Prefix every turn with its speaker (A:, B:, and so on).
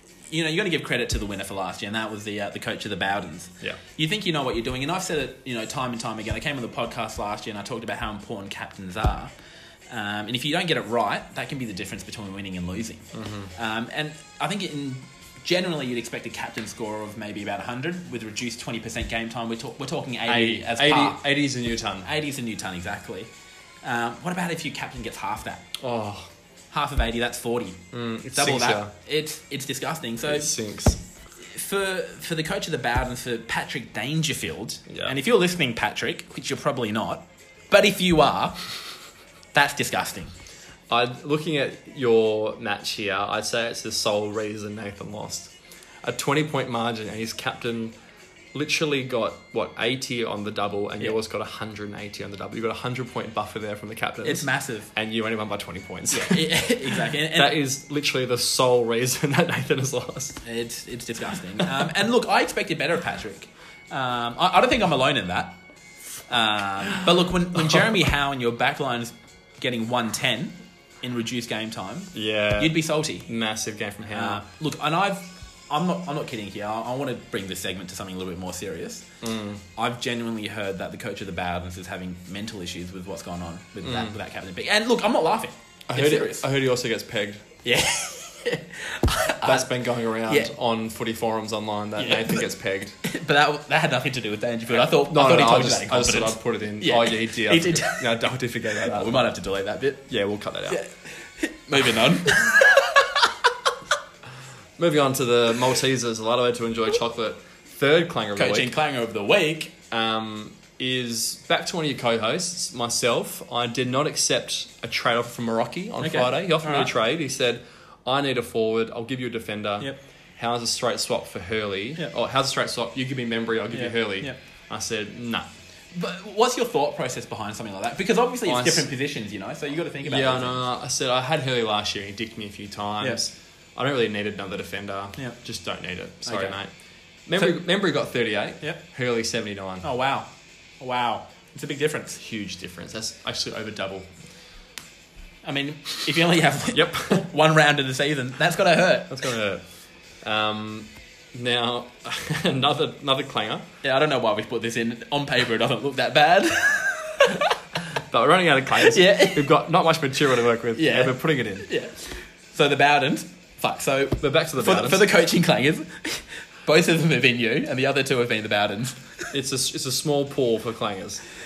A: you know you got to give credit to the winner for last year, and that was the uh, the coach of the Bowdens.
B: Yeah.
A: you think you know what you're doing, and I've said it, you know, time and time again. I came on the podcast last year and I talked about how important captains are, um, and if you don't get it right, that can be the difference between winning and losing.
B: Mm-hmm.
A: Um, and I think in generally you'd expect a captain score of maybe about 100 with reduced 20% game time. We're, talk- we're talking 80,
B: 80,
A: as
B: 80
A: par.
B: 80 is a new ton.
A: 80 is a new ton exactly. Um, what about if your captain gets half that?
B: Oh,
A: Half of 80, that's 40.
B: it
A: Double
B: sinks
A: that.
B: ya.
A: It's it's disgusting. So
B: It sinks.
A: for for the coach of the Bowdens for Patrick Dangerfield,
B: Yeah.
A: and if you're listening, Patrick, which you're probably not, but if you are, that's disgusting.
B: I looking at your match here, I'd say it's the sole reason Nathan lost. A twenty point margin, and his captain literally got what eighty on the double, and
A: Yeah.
B: yours got hundred and eighty on the double. You got a hundred point buffer there from the captain.
A: It's massive.
B: and you only won by twenty points.
A: exactly. And, and
B: that is literally the sole reason that Nathan has lost.
A: It's it's disgusting. Um, and look, I expected better of Patrick. Um, I, I don't think I'm alone in that. Um, but look, when, when Jeremy Howe and your backline is getting 110 in reduced game time,
B: Yeah,
A: you'd be salty.
B: massive game from him.
A: Uh, look, and I've I'm not I'm not kidding here. I, I want to bring this segment to something a little bit more serious.
B: Mm.
A: I've genuinely heard that the coach of the Bowdens is having mental issues with what's going on with that with that captain pick. And look, I'm not laughing.
B: Mm. I
A: It's
B: heard.
A: serious.
B: It, I heard he also gets pegged.
A: yeah.
B: That's been going around
A: yeah.
B: on footy forums online that
A: Yeah.
B: Nathan gets pegged.
A: but that, that had nothing to do with Dangerfield. I thought,
B: No,
A: I
B: no,
A: thought
B: no,
A: he
B: I
A: told
B: just,
A: you that in
B: I just
A: confidence.
B: thought I'd put it in.
A: Yeah.
B: Oh, yeah, he did.
A: He did.
B: no, I did forget about
A: Uh, we
B: that.
A: might have to delete that bit.
B: yeah, we'll cut that out.
A: Moving on.
B: Moving on to the Maltesers, Lotto to enjoy chocolate. Third clanger of the
A: Coaching
B: week
A: Clang over the week.
B: um, is back to one of your co-hosts, myself. I did not accept a trade offer from Morocco on
A: Okay.
B: Friday. He offered me
A: All
B: a
A: right.
B: trade. He said, "I need a forward. I'll give you a defender.
A: Yep.
B: How's a straight swap for Hurley?
A: Yep.
B: Or how's a straight swap? You give me Membry. I'll give
A: Yep.
B: you Hurley."
A: Yep.
B: I said, "Nah."
A: But what's your thought process behind something like that? Because obviously it's
B: I s-
A: different positions, you know. So you got to think about.
B: yeah,
A: those
B: no,
A: things.
B: I said I had Hurley last year. He dicked me a few times. I don't really need another defender.
A: Yeah.
B: Just don't need it. Sorry,
A: Okay.
B: mate. Membry, Membry got 38.
A: Yep.
B: Hurley 79.
A: Oh wow, wow, it's a big difference.
B: Huge difference. That's actually over double.
A: I mean, if you only have
B: Yep.
A: one round in the season, that's gotta hurt.
B: That's gonna hurt. Um, now another another clanger,
A: Yeah, I don't know why we put this in. On paper, it doesn't look that bad.
B: but we're running out of clangers.
A: Yeah.
B: We've got not much material to work with.
A: Yeah.
B: and we're putting it in.
A: yeah. So the Bowdens, fuck. So
B: But back to the
A: for,
B: Bowdens.
A: for the coaching clangers, both of them have been you, and the other two have been the Bowdens.
B: it's a it's a small paw for clangers.